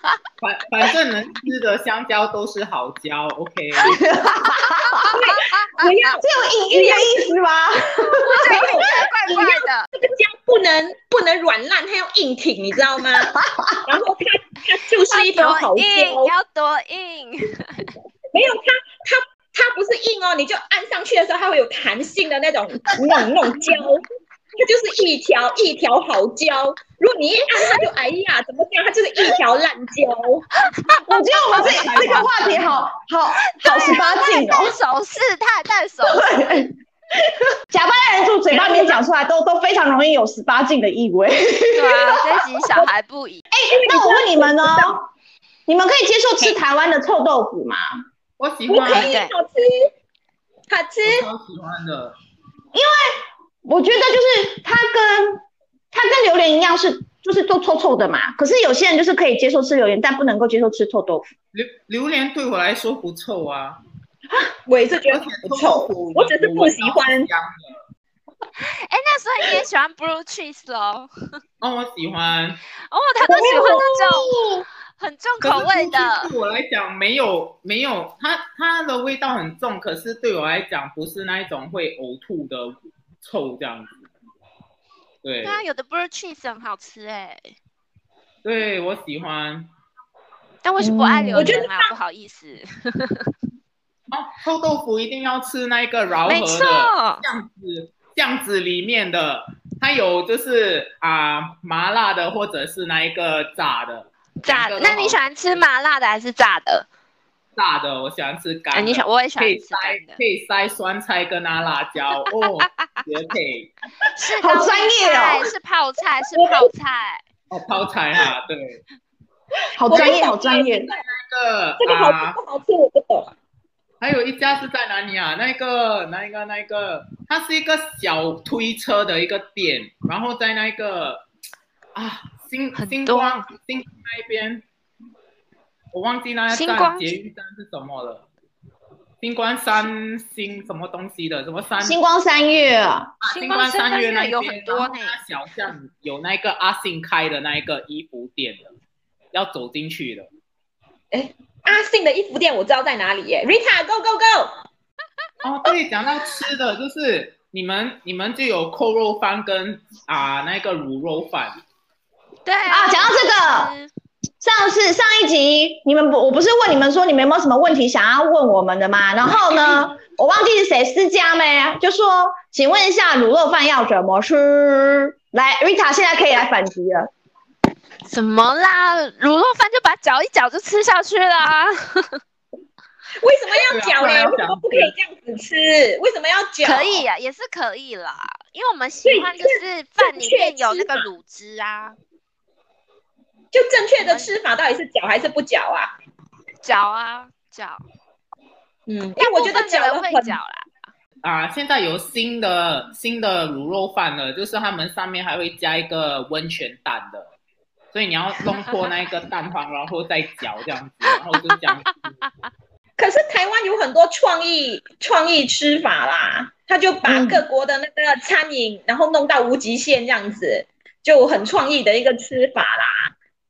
反反正能吃的香蕉都是好蕉，OK。不要这有隐喻的意思吗？啊 这个怪怪的，这个蕉不能不能软烂，它要硬挺，你知道 吗？然后它它 就是一条要好哦多蕉，硬要多硬，没有它它它不是硬哦，你就按上去的时候，它会有弹性的那种那种那种胶，它就是一条一条好胶。如果你一按它就哎呀怎么这样，它就是一条烂胶。我觉得我们这这个话题好好好十八禁戴哦。手势，太戴手势，对， 假扮人数嘴巴里面讲出来都都非常容易有十八禁的意味。对啊，这集小孩不宜，哎那我问你们哦， 你们可以接受吃台湾的臭豆腐吗？我喜不欢，可以，对好吃，好吃。我超喜欢的。我觉得就是它跟它跟榴莲一样是，就是都臭臭的嘛。可是有些人就是可以接受吃榴莲，但不能够接受吃臭豆腐。榴榴莲对我来说不臭啊，我也是觉而得且不臭豆，臭腐我只是不喜欢有香的。哎，那所以你也喜欢 blue cheese 喽？哦，我喜欢。哦，他都喜欢那种很重可是口味的，对我来讲没有没有，它它的味道很重，可是对我来讲不是那一种会呕吐的臭这样子。对对啊，有的 blue cheese 很好吃哎，对，我喜欢。但我是不爱嗯榴我觉得莲啦，不好意思，哦，臭豆腐一定要吃那个饶没河错，的酱子酱子里面的，它有就是啊、麻辣的或者是那一个炸的炸两的。个都那你好喜欢吃麻辣的还是炸的？炸的，我喜欢吃干哎，的。你喜我也喜可欢以吃塞干的可，以塞酸菜跟那辣椒哦，绝配是好高丽专业菜哦是泡菜，是泡菜。 哦，泡菜哈、啊，对，好专业，好专业。那个这个好吃啊，不好吃我不懂。它还有一家是在哪里啊？那个、那一个、那一个，它是一个小推车的一个店，然后在那个啊星很星多光星光那边，我忘记那星站光捷运站是什么了。星光三星什么东西的？什么三？星光三月啊，啊星星光光三三月月那有边啊很多然后呢那小巷有那个阿信开的那一个衣服店的，要走进去的。阿信的衣服店我知道在哪里耶，Rita 啊 go go go，哦，对，讲到吃的，就是你们你们就有扣肉饭跟啊、那个卤肉饭，对啊讲到这个，上次上一集你们不，我不是问你们说你们有没有什么问题想要问我们的吗？然后 呢，我忘记是谁私家没，啊就说请问一下卤肉饭要怎么吃？来，Rita 现在可以来反击了。什么啦？卤肉饭就把搅一搅就吃下去啊啦。为什么要搅对啊呢？为不然要什搅么不可以这样子吃？为什么要搅？可以啊，也是可以啦，因为我们喜欢就是饭里面有那个卤汁啊，就正确的吃法到底是搅还是不搅啊？搅啊搅。嗯，但我觉得搅搅的会很搅啦，啊，现在有新的新的卤肉饭了，就是他们上面还会加一个温泉蛋的，所以你要弄破那一个蛋黄，然后再搅这样子，然后就这样吃。可是台湾有很多创意创意吃法啦，他就把嗯各国的那个餐饮，然后弄到无极限这样子，就很创意的一个吃法啦。